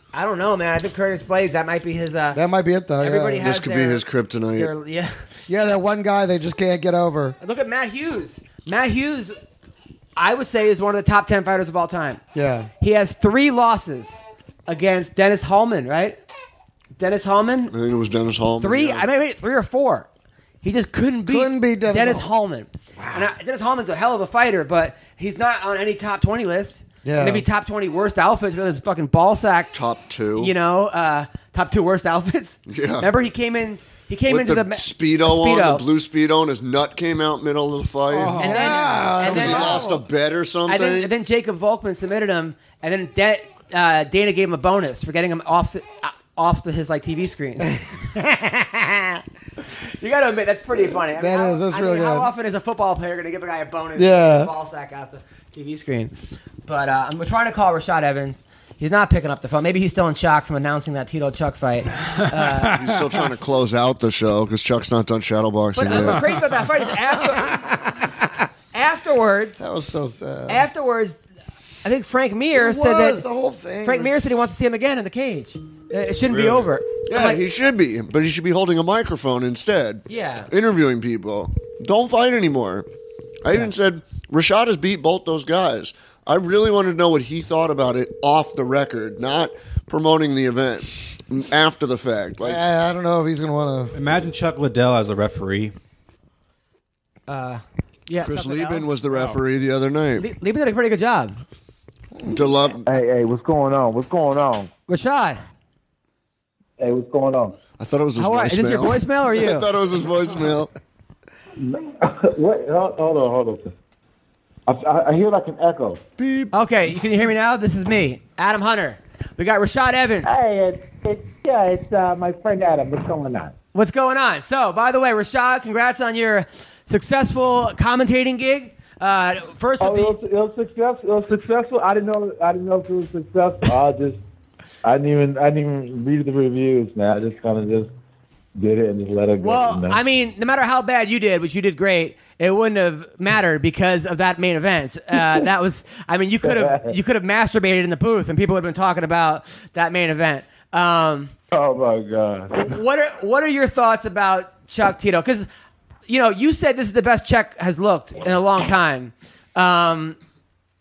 I don't know, man. I think Curtis plays. That might be his. Uh, That might be it, though. Everybody yeah. has- This could be their- his kryptonite. their- yeah. yeah, that one guy they just can't get over. Look at Matt Hughes. Matt Hughes, I would say, is one of the top ten fighters of all time. Yeah. He has three losses against Dennis Hallman, right? Dennis Hallman, I think it was Dennis Hall. three. I mean, wait, three or four. He just couldn't beat, Couldn't beat Dennis Hallman. And I, Dennis Hallman's a hell of a fighter, but he's not on any top twenty list. Yeah. Maybe top twenty worst outfits with his fucking ball sack. top two. you know, uh, top two worst outfits. Yeah. Remember he came in he came with into the, the, ma- speedo, on, the blue speedo, and his nut came out middle of the fight. Ah, And then, and Because then, he lost a bet or something. and then, and then Jacob Volkman submitted him, and then De- uh, Dana gave him a bonus for getting him off the, uh, off the, his like TV screen. you got to admit that's pretty funny. I mean, That how, is, that's I really mean, How good. often is a football player going to give a guy a bonus? Yeah. for ball sack off the TV screen. But uh, I'm trying to call Rashad Evans. He's not picking up the phone. Maybe he's still in shock from announcing that Tito Chuck fight. He's still trying to close out the show because Chuck's not done shadow boxing But uh, what's yet. crazy about that fight is after, afterwards, That was so sad. afterwards, I think Frank Mir It said was, that the whole thing. Frank Mir said he wants to see him again in the cage. Uh, It shouldn't be over. Yeah, he should be, but he should be holding a microphone instead. Yeah. interviewing people. Don't fight anymore. I even said Rashad has beat both those guys. I really wanted to know what he thought about it off the record, not promoting the event after the fact. Like, I, I don't know if he's gonna want to. Imagine Chuck Liddell as a referee. Yeah, Chris something Lieben else. was the referee the other night. Le- Lieben did a pretty good job. To love, Hey, hey, what's going on? What's going on? Rashad, Hey, what's going on? I thought it was his how voicemail. are is this your voicemail or I you? thought it was his voicemail. What? Hold, hold on, hold on. I, I- I hear like an echo. Okay, you can you hear me now? This is me, Adam Hunter. We got Rashad Evans. Hey, it, it, yeah, it's uh, my friend Adam. What's going on? What's going on? So, by the way, Rashad, congrats on your successful commentating gig. Uh, first Oh, with it the was, it was successful. It was successful. I didn't know. I didn't know if it was successful. I just, I didn't even, I didn't even read the reviews, man. I just kind of just did it and just let it go. Well, you know? I mean, no matter how bad you did, which you did great, it wouldn't have mattered because of that main event. Uh, that was, I mean, you could have you could have masturbated in the booth, and people would have been talking about that main event. Um, oh my god. what are what are your thoughts about Chuck Tito? Because you know, you said this is the best Chuck has looked in a long time. Um,